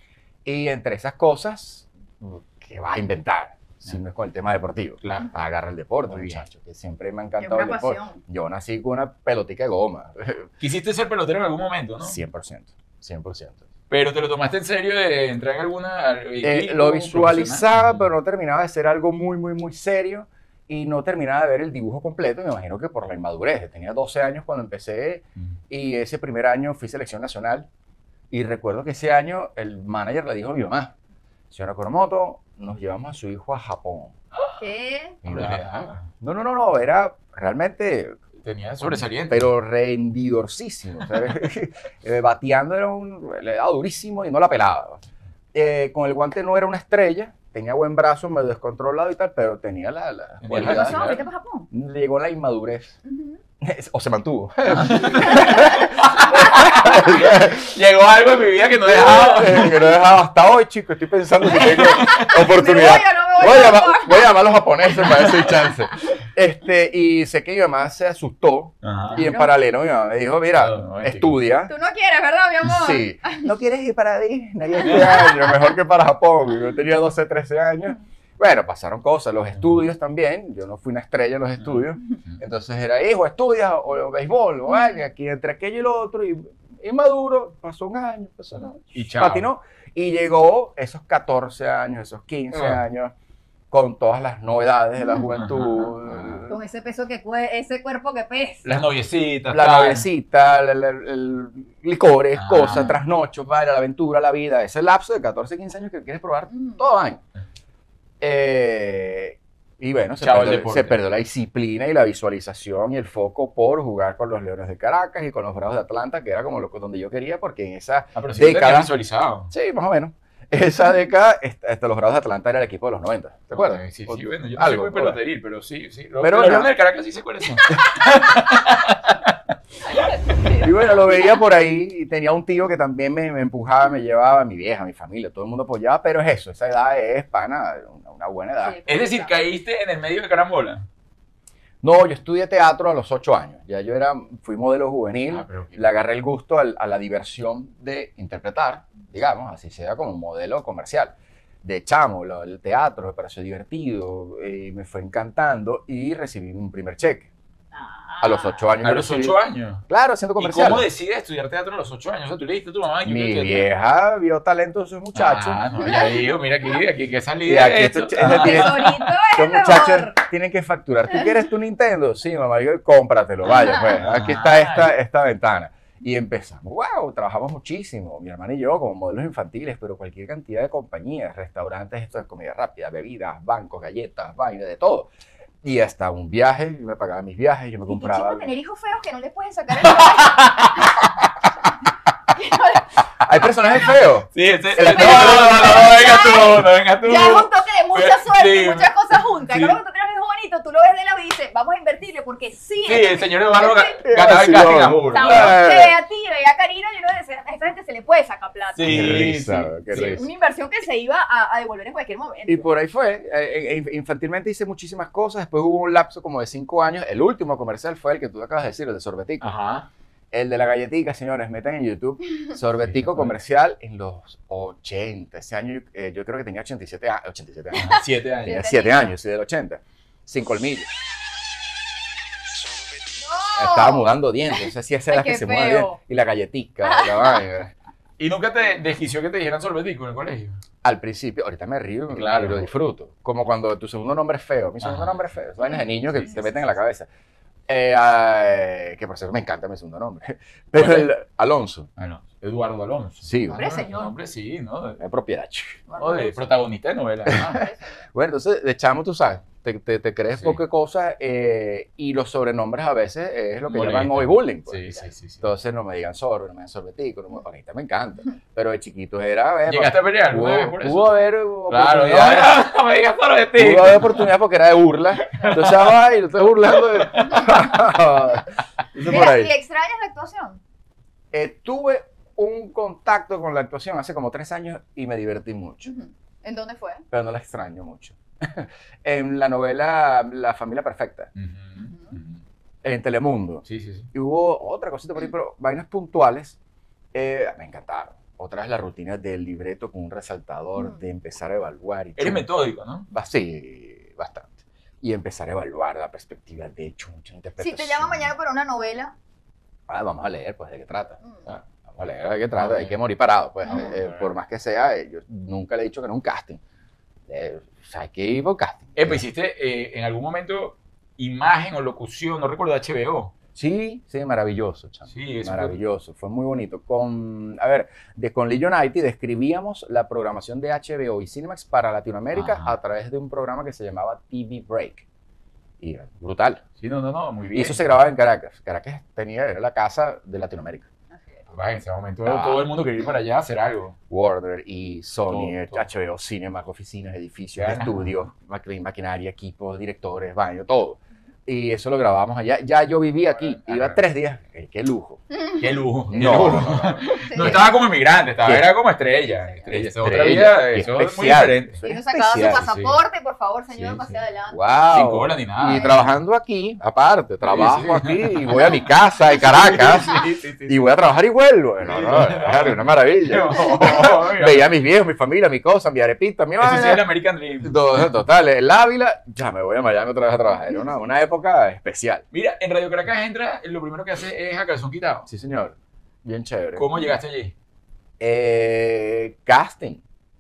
Y entre esas cosas, mm, ¿qué vas a inventar? Si no es con el tema deportivo. Claro. Agarra el deporte, Muy bien. muchacho. Que siempre me ha Es encantado una el deporte. pasión. Yo nací con una pelotica de goma. Quisiste ser pelotero en algún momento, ¿no? 100%. 100%. Pero te lo tomaste en serio de entrar en alguna. al- Eh, equipo lo visualizaba, profesional. pero no terminaba de ser algo muy, muy, muy serio y no terminaba de ver el dibujo completo. Me imagino que por la inmadurez. Tenía 12 años cuando empecé Mm, y ese primer año fui selección nacional. Y recuerdo que ese año el manager le dijo a mi mamá, señora Coromoto, nos llevamos a su hijo a Japón. ¿Qué? Y Ah, yo, ¿verdad? No, no, no, no, era realmente Tenía sobresaliente. pero rendidorcísimo. ¿sabes? Eh, Bateando era un, le daba durísimo y no la pelaba. Eh, con el guante no era una estrella, tenía buen brazo, medio descontrolado y tal, pero tenía la... Tenía la Ya, ¿Qué cualidad. pasó? ya. ¿Fuiste para Japón? Llegó la inmadurez. Ujú. O se mantuvo. Llegó algo en mi vida que no dejaba. Eh, que no dejaba hasta hoy, chico. Estoy pensando si tengo ¿Me voy oportunidad. o no me voy? para Voy a, llamar, Japón? voy a llamar a los japoneses para ver si hay chance. Este, y sé que mi mamá se asustó y en paralelo mi mamá me dijo, No, no, mira, chico. estudia. Tú no quieres, ¿verdad, mi amor? Sí. ¿No quieres ir para Disney este año? Mejor que para Japón. Yo tenía 12, 13 años. Bueno, pasaron cosas. Los estudios también. Yo no fui una estrella en los estudios. Entonces era, hijo, estudias o, o béisbol o algo. Aquí entre aquello y lo otro. Y inmaduro. Pasó un año, pasó un año. Y chao. Patinó. Y llegó esos 14 años, esos 15 Ah. años. Con todas las novedades de la Ajá. juventud. Con ese peso que cue- ese cuerpo que pesa. Las noviecitas. La tal. novecita, el, el- el- licores, Ah. cosas, trasnochos, vaya, la aventura, la vida, ese lapso de 14, 15 años que quieres probar Mm. todo año. Eh, y bueno, se Chao, el perdió, deporte. se perdió la disciplina y la visualización y el foco por jugar con los Leones de Caracas y con los Bravos de Atlanta, que era como lo, donde yo quería, porque en esa, Ah, pero sí, lo tenía décadas. visualizado. sí, más o menos, esa década, est- hasta los Bravos de Atlanta era el equipo de los 90, ¿te acuerdas? Sí, O- sí, bueno, yo no soy algo, muy peloteril, pero sí, sí. Pero, Pero pero yo- del Caracas sí se acuerda. Y bueno, lo veía por ahí y tenía un tío que también me, me empujaba, me llevaba, mi vieja, mi familia, todo el mundo apoyaba, pero es eso, esa edad es pana, una, una buena edad. Sí, Es decir, caíste en el medio de carambola. No, yo estudié teatro a los ocho años, ya yo era, fui modelo juvenil, Ah, pero- le agarré el gusto al- a la diversión de interpretar, digamos, así sea como un modelo comercial. De chamo, lo- el teatro me pareció divertido, eh, me fue encantando y recibí un primer cheque Ah. a los ocho años. A yo los recibí- ocho años. Claro, haciendo ¿Y comercial. cómo decides estudiar teatro a los ocho años? O sea, tú le dijiste a tu mamá que yo Mi quiero estudiar vieja vio talento en sus teatro. muchachos. Ah, no, ya digo, mira aquí, aquí que salí Y de aquí esto. esto- esto tiene- Tesorito Ah, es Los el muchachos mejor. tienen que facturar. ¿Tú quieres tu Nintendo? Sí, mamá, yo, cómpratelo, vaya, pues, Ah. aquí está esta, esta ventana. Y empezamos, wow, trabajamos muchísimo, mi hermana y yo, como modelos infantiles, pero cualquier cantidad de compañías, restaurantes, esto es comida rápida, bebidas, bancos, galletas, vaina, de todo. Y hasta un viaje, yo me pagaba mis viajes, yo me Y qué chimbo compraba. tener hijos feos que no les puedes sacar el cabello. Hay personajes Ah. feos. Sí, este, El- no, no, no, no, venga tú, no venga tú. Ya es un toque de mucha Pues, Sí. suerte y muchas cosas juntas. Sí. Creo que tú tienes algo bonito, tú lo ves de la vida y dices, vamos a invertirle porque sí. Sí, esta el señor Eduardo ga- gente ganaba el Sí, casting a no. juro. Está muy Claro. creativa y a Karina yo no decía, a esta gente se le puede sacar plata. Sí, Qué risa, sí, qué sí. risa. Una inversión que se iba a, a devolver en cualquier momento. Y por ahí fue. Eh, eh, Infantilmente hice muchísimas cosas. Después hubo un lapso como de cinco años. El último comercial fue el que tú acabas de decir, el de Sorbetico. Ajá. El de la galletica, señores, metan en YouTube. Sorbetico Sí, comercial en los 80. Ese año eh, yo creo que tenía 87 años. 87 años. Siete años. Tenía 7 años, sí, del 80. Sin colmillo. ¡No! Estaba mudando dientes. Así es Ay, la que qué se mueve feo. dientes. Y la galletica. la vaina. ¿Y nunca te desquició que te dijeran sorbetico en el colegio? Al principio, ahorita me río Claro. claro. y lo disfruto. Como cuando tu segundo nombre es feo. Mi segundo Ajá. nombre es feo. Son vainas de niños que Sí, te sí, meten sí, en la sí. cabeza. Eh, ah, que por cierto me encanta mi segundo nombre. Pero el Alonso, Bueno, Eduardo Alonso. Sí. Hombre, Ah, señor. Hombre, sí, ¿no? es propiedad. ch. No, de protagonista de novela. Ah, además. Bueno, entonces de chamo tú sabes, te, te- te crees Sí. poca cosa eh, y los sobrenombres a veces es lo que Molesta. llaman hoy bullying. pues. Sí, sí, sí. sí. Entonces no me digan sorbe, no me digan sorbetico, no me- ahorita me encanta. Pero de chiquitos era... eh, ¿Llegaste a pelear alguna vez por pudo, eso? pudo haber Claro, oportunidades. ya, no me digas sorbetico. Hubo haber oportunidad porque era de burla. Entonces, ay, lo estoy burlando. de- Eso por Mira, ¿y ahí. extrañas la actuación? Eh, tuve un contacto con la actuación hace como tres años y me divertí mucho, Ujú. ¿En dónde fue? pero no la extraño mucho. en la novela La familia perfecta, Ujú, ujú. en Telemundo. Sí, sí, sí. Y hubo otra cosita por ahí, pero vainas puntuales eh, me encantaron. Otra es la rutina del libreto con un resaltador, Mm. de empezar a evaluar. Y Eres chum, metódico, ¿no? Ba- Sí, bastante. Y empezar a evaluar la perspectiva de hecho, mucha Si interpretación. te llama mañana para una novela, Ah, vamos a leer, pues, de qué trata. mm, Ah, Vamos a leer de qué trata. Hay que morir parado, pues. Ah, eh, bueno. por más que sea, eh, yo nunca le he dicho que no a un casting. Eh, o sea, hay que ir por casting. Epa, hiciste eh, en algún momento imagen o locución, no recuerdo, de HBO. Sí, sí, maravilloso, chamo. Sí, eso fue- maravilloso. Fue muy bonito. Con, a ver, de, con Lee United describíamos la programación de HBO y Cinemax para Latinoamérica Ajá. a través de un programa que se llamaba TV Break. Y era brutal. Sí, no, no, no, muy bien. Y eso se grababa en Caracas. Caracas tenía, era la casa de Latinoamérica. así es. Papá, Pues, en ese momento Ah. todo el mundo quería ir para allá a hacer algo. Warner y Sony, Todo, eh, todo. HBO, Cinema, oficinas, edificios, Ya. estudios, maqui- maquinaria, equipos, directores, baño, todo. Y eso lo grabábamos allá. Ya yo vivía aquí, Ahora, iba ahora. tres días. Eh, ¡Qué lujo! Qué lujo. qué No, lujo. no, no, no. Sí. No estaba como inmigrante, estaba, Qué- era como estrella. Estrella, esa es otra Estrella, vida, qué eso es muy especial, diferente. eso Y es no sacaba su especial. pasaporte, por favor, señor, Sí, pase sí. adelante. ¡Wow! Sin cola ni nada. Y trabajando aquí, aparte, trabajo Ah, sí. aquí y voy a mi casa en Caracas Sí, sí, sí, sí. y voy a trabajar y vuelvo. No, Sí. no, claro, una maravilla. No, mira. Veía a mis viejos, mi familia, mi cosa, mi arepita, mi Eso sí vaina. es el American Dream. To- Total, el Ávila, ya me voy a Miami otra vez a trabajar. Era una, una época especial. Mira, en Radio Caracas entra, lo primero que hace es a calzón quitado. Sí, señor. Bien chévere. ¿Cómo llegaste allí? Eh, casting.